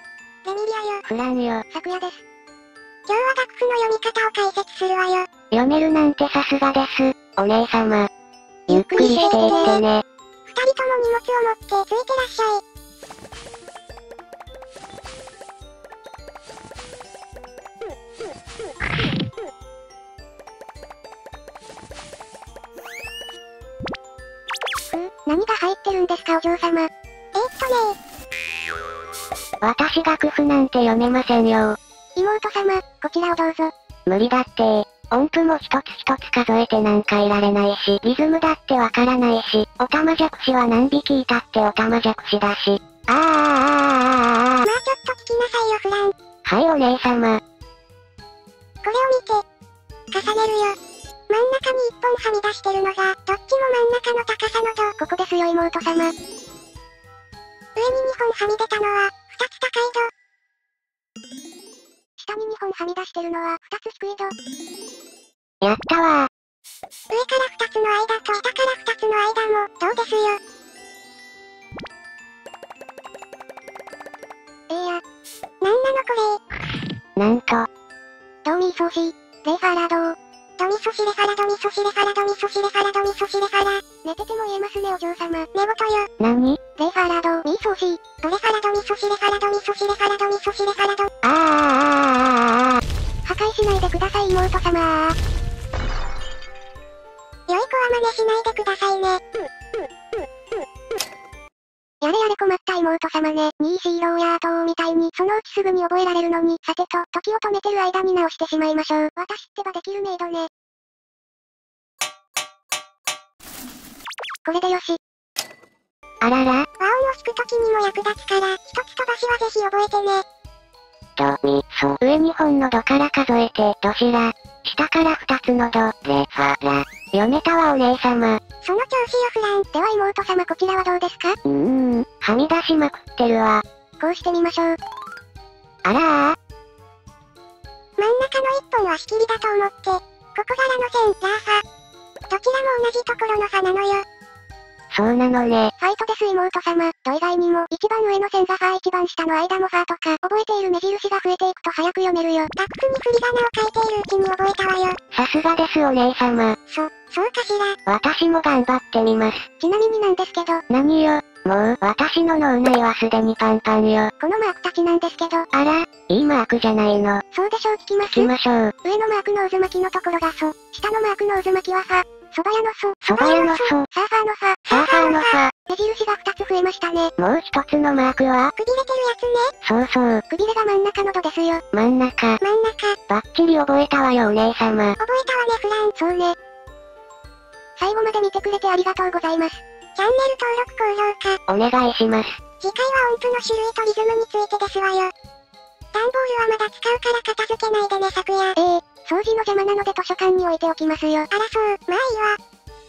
レミリアよ。フランよ。昨夜です。今日は楽譜の読み方を解説するわよ。読めるなんてさすがです。お姉様。ゆっくりしていってね。二人とも荷物を持ってついてらっしゃい。何が入ってるんですかお嬢様？えー、っとね私楽譜なんて読めませんよ。妹様、こちらをどうぞ。無理だって音符も一つ一つ数えてなんかいられないし、リズムだってわからないし、オタマジャクシは何匹いたってオタマジャクシだし。あーあーあーあーあーあまあちょっと聞きなさいよフラン。はいお姉様。れを見て。重ねるよ。真ん中に一本はみ出してるのが、どっちも真ん中の高さの度。ここですよ妹様。上に2本はみ出たのは、2つ高い度。下に2本はみ出してるのは、2つ低い度。やったわ上から2つの間と下から2つの間も、どうですよ。えーや。なんなのこれ。ー。なんと、ドミソシ、レファラドー。ドミソシレファラドミソシレファラドミソシレファラドミソシレファラ。寝てても言えますねお嬢様。寝言よ。何？レファラドミソシ。ドレファラドミソシレファラドミソシレファラドミソシレファラド。あーあーあーあー破壊しないでください妹様良い子は真似しないでくださいね。やれやれ困った妹様ね。ニーシーローヤー島みたいにそのうちすぐに覚えられるのに、さて。と、時を止めて。る間に直して。しまいましょう。私って。ばできるメイドね。これでよし。あらら、和音を弾くときにも役立つから、一つ飛ばしはぜひ覚えて。ね。ド、ミ、ソ。上2本のドから数えて、ドシラ。下から2つのド、レ、ファ、ラ。読めたわお姉様。その調子よフラン。では妹様こちらはどうですか？うーん、はみ出しまくってるわ。こうしてみましょう。あらー、真ん中の一本は仕切りだと思って、ここからの線、ラーファ。どちらも同じところのファなのよ。そうなのね。ファイトです妹様。と以外にも、一番上の線がファー一番下の間もファーとか、覚えている目印が増えていくと早く読めるよ。楽譜に振り仮名を書いているうちに覚えたわよ。さすがですお姉様。そ、そうかしら。私も頑張ってみます。ちなみになんですけど、何よ、もう、私の脳内はすでにパンパンよ。このマークたちなんですけど、あら、いいマークじゃないの。そうでしょう聞きます？聞きましょう。上のマークの渦巻きのところがソ、下のマークの渦巻きはファ、蕎麦屋のソ、蕎麦屋のソサーファーのファ、サーファーのファ。目印が2つ増えましたね。もう一つのマークは？くびれてるやつね。そうそう、くびれが真ん中の度ですよ。真ん中。真ん中。バッチリ覚えたわよお姉様。覚えたわねフラン。そうね。最後まで見てくれてありがとうございます。チャンネル登録高評価。お願いします。次回は音符の種類とリズムについてですわよ。段ボールはまだ使うから片付けないでね昨夜。ええ掃除の邪魔なので図書館に置いておきますよ。あらそう、まあいいわ。